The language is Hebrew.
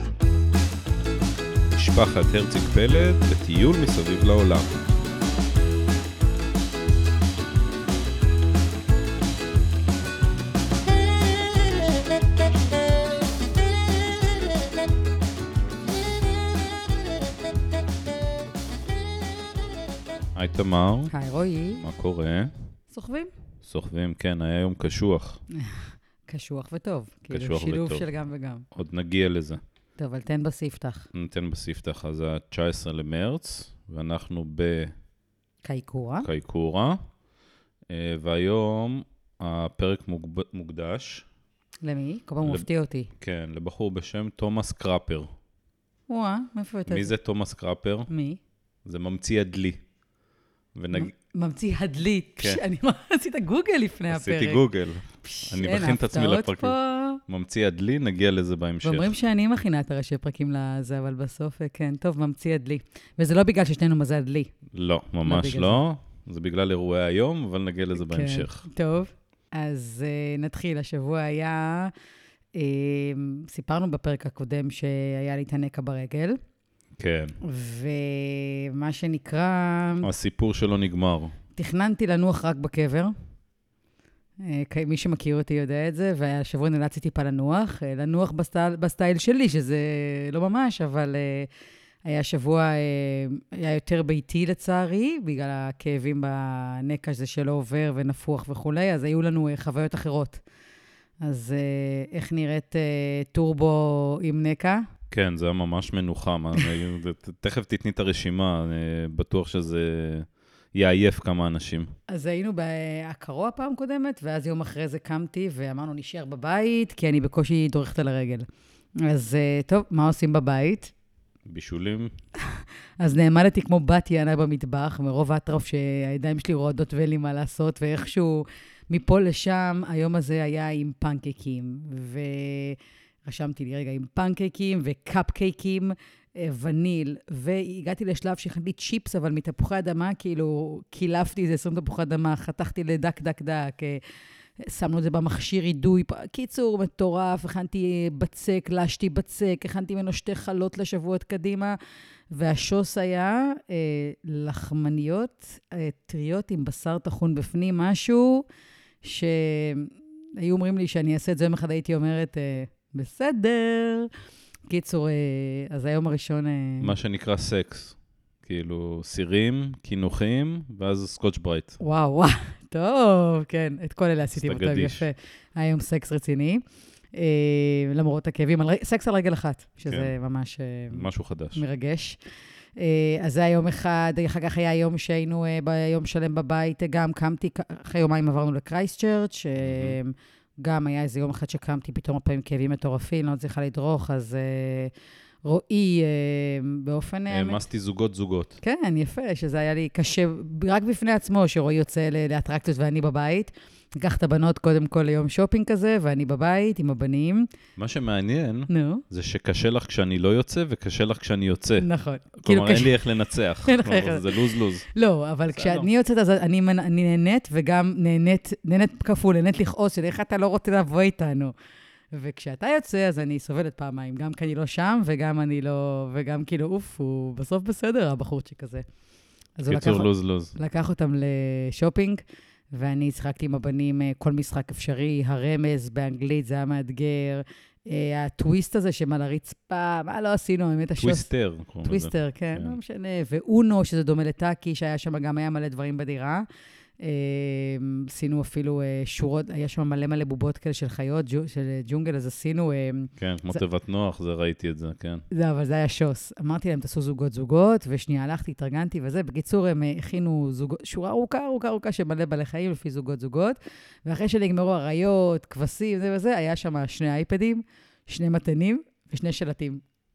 משפחת הרציג פלד בטיול מסביב לעולם. היי תמר, היי רועי, מה קורה? סוחבים? סוחבים, כן, היה יום קשוח, קשוח וטוב. כאילו קשוח שילוב וטוב. של גם וגם. עוד נגיע לזה. טוב, אבל תן בספתח. ניתן בספתח, אז ה-19 למרץ, ואנחנו קייקורה. בקייקורה, אה, והיום הפרק מוגב- מוקדש, למי? כל פעם הוא לב- מפתיע אותי. כן, לבחור בשם תומאס קראפר. וואה, מאיפה אתה? מי זה תומאס קראפר? מי? זה ממציא הדלי. ונג... מ- ממציא הדלי. כן. פש, אני מה- עשית גוגל לפני הפרק. עשיתי גוגל. פש, אני אין, מכין את עצמי ההפתעות לפרקים. פה. ממציא הדלי, נגיע לזה בהמשך. ואומרים שאני מכינה את הראשי פרקים לזה, אבל בסוף, אה, כן, טוב, ממציא הדלי. וזה לא בגלל ששנינו מזל דלי. לא, ממש בגלל לא. זה בגלל אירועי היום, אבל נגיע לזה בהמשך. כן, טוב, אז uh, נתחיל. השבוע היה, uh, סיפרנו בפרק הקודם שהיה לי את הנקע ברגל, כן. ומה שנקרא, הסיפור שלו נגמר. תכננתי לנוח רק בקבר. אה, כ- מי שמכיר אותי יודע את זה, והשבוע נאלצתי טיפה לנוח. אה, לנוח בסטייל, בסטייל שלי, שזה לא ממש, אבל אה, היה שבוע, אה, היה יותר ביתי לצערי, בגלל הכאבים בנקע שזה שלא עובר ונפוח וכולי, אז היו לנו אה, חוויות אחרות. אז אה, איך נראית אה, טורבו עם נקע? כן, זה היה ממש מנוחה. מה, זה- זה- ת- תכף תתני את הרשימה, אה, בטוח שזה יעייף כמה אנשים. אז היינו בעקרו הפעם קודמת, ואז יום אחרי זה קמתי ואמרנו, נשאר בבית, כי אני בקושי דורכת על הרגל. אז אה, טוב, מה עושים בבית? בישולים, כן. אז נעמדתי כמו בת יענה במטבח, מרוב האטרף שהידיים שלי רועדות ואין לי מה לעשות, ואיכשהו מפה לשם, היום הזה היה עם פנקייקים. ורשמתי לי, רגע, עם פנקייקים וקפקייקים, אה, וניל, והגעתי לשלב שהכנתי צ'יפס, אבל מתפוחי אדמה, כאילו, קילפתי איזה 20 תפוחי אדמה, חתכתי לדק דק דק. אה, שמנו את זה במכשיר אידוי. פ- קיצור, מטורף, הכנתי בצק, לשתי בצק, הכנתי ממנו שתי חלות לשבועות קדימה, והשוס היה אה, לחמניות אה, טריות עם בשר טחון בפנים, משהו שהיו אומרים לי שאני אעשה את זה יום אחד, הייתי אומרת, אה, בסדר. קיצור, אה, אז היום הראשון... אה, מה שנקרא סקס. כאילו, סירים, קינוחים, ואז סקוטש ברייט. וואו, וואו, טוב, כן, את כל אלה עשיתי בטוב, סטגדיש. יפה. היה יום סקס רציני, אה, למרות הכאבים, על ר- סקס על רגל אחת, שזה ממש אה, משהו חדש. מרגש. אה, אז זה היה יום אחד, אחר כך היה יום שהיינו אה, ביום שלם בבית, אה, גם קמתי, כ- אחרי יומיים עברנו לקרייסט צ'רץ', אה, מהמם. גם היה איזה יום אחד שקמתי, פתאום הרבה פעמים כאבים מטורפים, לא מצליחה לדרוך, אז אה, רועי, אה, באופן... אה, העמסתי זוגות-זוגות. כן, יפה, שזה היה לי קשה, רק בפני עצמו, שרועי יוצא ל- לאטרקציות ואני בבית. ניקח את הבנות קודם כל ליום שופינג כזה, ואני בבית עם הבנים. מה שמעניין נו, זה שקשה לך כשאני לא יוצא, וקשה לך כשאני יוצא. נכון. כאילו כלומר, קשה. אין לי איך לנצח. אין לך כלומר, איך- זה לוז-לוז. לא, אבל בסדר. כשאני יוצאת, אז אני, מנ- אני נהנית, וגם נהנית, נהנית כפול, נהנית לכעוס, של איך אתה לא רוצה לבוא איתנו. וכשאתה יוצא, אז אני סובלת פעמיים, גם כי אני לא שם, וגם אני לא... וגם כאילו, אוף, הוא בסוף בסדר, הבחורצ'יק הזה. אז הוא לקח- קיצור, לוז-לוז. לקח אותם לשופינג, ואני שיחקתי עם הבנים אה, כל משחק אפשרי, הרמז באנגלית זה היה מאתגר, אה, הטוויסט הזה שהם על הרצפה, מה לא עשינו, האמת השוס... טוויסטר. קוראים לזה. טוויסטר, כן, כן. לא משנה, ואונו, שזה דומה לטאקי, שהיה שם גם היה מלא דברים בדירה. אה, עשינו אפילו אה, שורות, היה שם מלא מלא בובות כאלה של חיות, ג'ו- של אה, ג'ונגל, אז עשינו... אה, כן, כמו זה- תיבת נוח, זה ראיתי את זה, כן. זה, אבל זה היה שוס. אמרתי להם, תעשו זוגות-זוגות, ושנייה הלכתי, התארגנתי וזה. בקיצור, הם אה, הכינו זוג... שורה ארוכה, ארוכה, ארוכה של מלא בעלי חיים לפי זוגות-זוגות. ואחרי שנגמרו אריות, כבשים, זה וזה, היה שם שני אייפדים, שני מתנים ושני שלטים.